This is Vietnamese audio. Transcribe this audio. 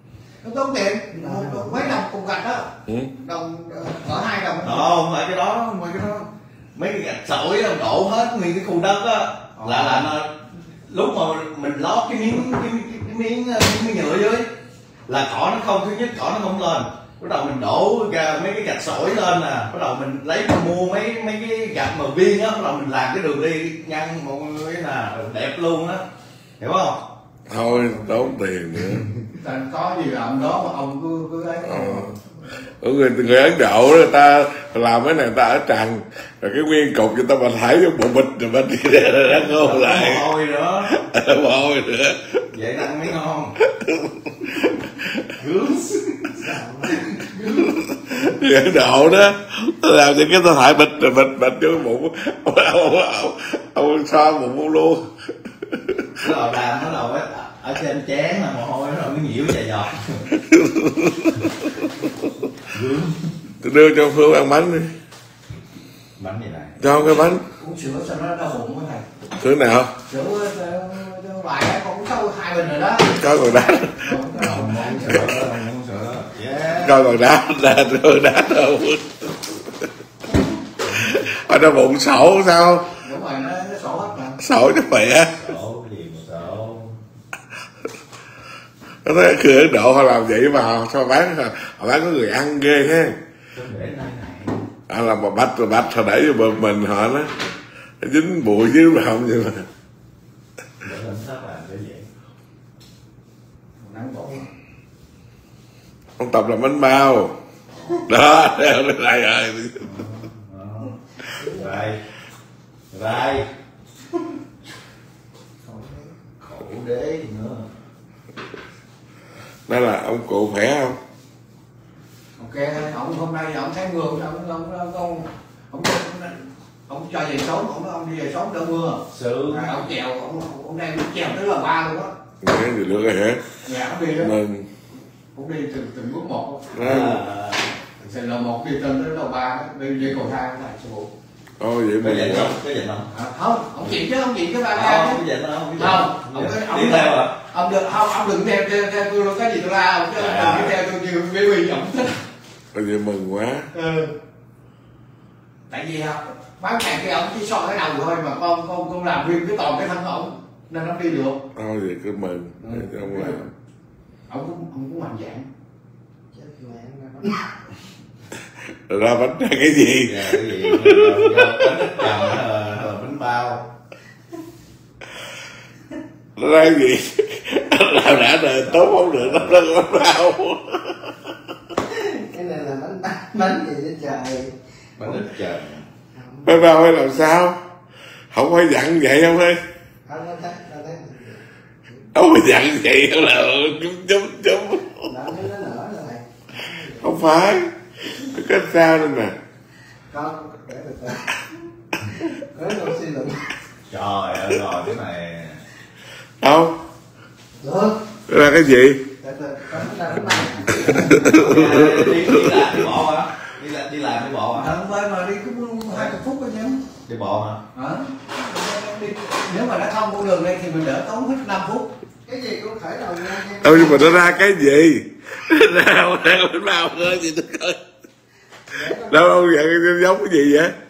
Nó tốn tiền. Một- mấy đồng cùng gạch đó. Ừ. đồng ở hai đồng. Không phải cái đó không phải cái đó mấy cái gạch sỏi nó đổ hết nguyên cái khu đất á. Là là nó lúc mà mình lót cái miếng cái, cái, cái miếng cái miếng nhựa dưới là cỏ nó không thứ nhất cỏ nó không lên bắt đầu mình đổ ra mấy cái gạch sỏi lên nè. Bắt đầu mình lấy mà mua mấy mấy cái gạch mà viên á. Bắt đầu mình làm cái đường đi ngăn một cái nè đẹp luôn á. Hiểu không? Thôi tốn tiền nữa. Thành có gì làm đó mà ông cứ cứ ấy. Ờ. Ở người, người Ấn Độ người ta làm cái này người ta ở trần rồi cái nguyên cục người ta mà thải vô bộ bịch rồi bên kia nó ngô lại. mồ hôi nữa. Môi nữa. Vậy ăn mới ngon Độ đó. Làm cho cái ta thải bịch rồi bịch bịch vô cái bụng. Ông ông ông, ông so bụng ông luôn. Bắt đầu đàm bắt đầu á ở trên chén là mồ hôi nó mới nhiễu dài giọt. Tôi đưa cho Phương ăn bánh đi. Bánh gì này? Cho cái bánh. Uống sữa cho nó đau bụng với thầy. Thứ nào? Sữa bài á con sâu hai bình rồi đó. Có còn đá. Coi còn đá đá rồi đá đâu. Ở đó bụng sổ sao? Đúng rồi nó nó sổ hết mà. Sổ cho mẹ có thấy người Ấn Độ họ làm vậy mà họ sao bán họ bán có người ăn ghê này họ làm mà bạch rồi bạch họ để bờ mình họ nó nó dính bụi chứ mà không vậy mà để lên sắp làm cái vậy nắng bổ ông tập làm bánh bao. Đó đeo lên đây. Rồi. Rồi. Rồi Khổ đế nữa. Đó là ông cụ khỏe không? Ok ông hôm nay ông thấy mưa ông ông ông ông ông ông, ông cho về sớm ông ông đi về sớm đỡ mưa. Sự à, ông chèo ông ông đang chèo tới là ba luôn á. Nghe gì nữa hả? Nhà ông đi đó ông đi từng từng bước một à, thành là một đi trên tới lầu ba đi đi cầu thang này sư phụ ô vậy mình dịch không? Có dịch không? à, không ông chỉ chứ ông chỉ cái ba Không, ca có chứ không? Không, ông cái- ông Đi cái- theo à? ông đừng không ông đừng theo theo theo tôi cái gì tôi la ông chứ À. đừng theo tôi như baby ông thích bây giờ mừng quá ừ. tại vì à, bán hàng kia ông chỉ so cái đầu thôi mà con con con làm nguyên cái toàn cái thân ông nên ông đi được ô vậy cứ mừng Ừ. ông làm ông cũng ông cũng mạnh dạng chết mẹ nó rồi ra bánh ra cái gì? Dạ, cái gì? Bánh ờ, ờ, bánh bao. Nó ra cái gì? Làm đã đời tốt không được nó nó có đau cái này là bánh bánh gì vậy trời? Bánh ít không. Bánh bao hay làm sao? Không phải dặn vậy không ơi không nó thấy nó thấy không phải dặn vậy không là chấm chấm chấm rồi không phải. Cái cách sao đây nè con để từ có đâu suy luận. Trời ơi, rồi cái này. Đâu? Được. Ra cái gì? Đi, đi làm đi bộ hả? Đi, làm- đi làm đi bộ hả? không phải mà đi cũng hai chục phút thôi nhá Đi bộ hả? hả Đi- nếu mà nó không con đường đây thì mình đỡ tốn hết 5 phút cái gì cũng khởi đầu nha. Đâu nhưng mà nó ra cái gì? Ra ra bánh bao thôi gì tôi coi. Đâu đâu vậy? Giống cái gì vậy?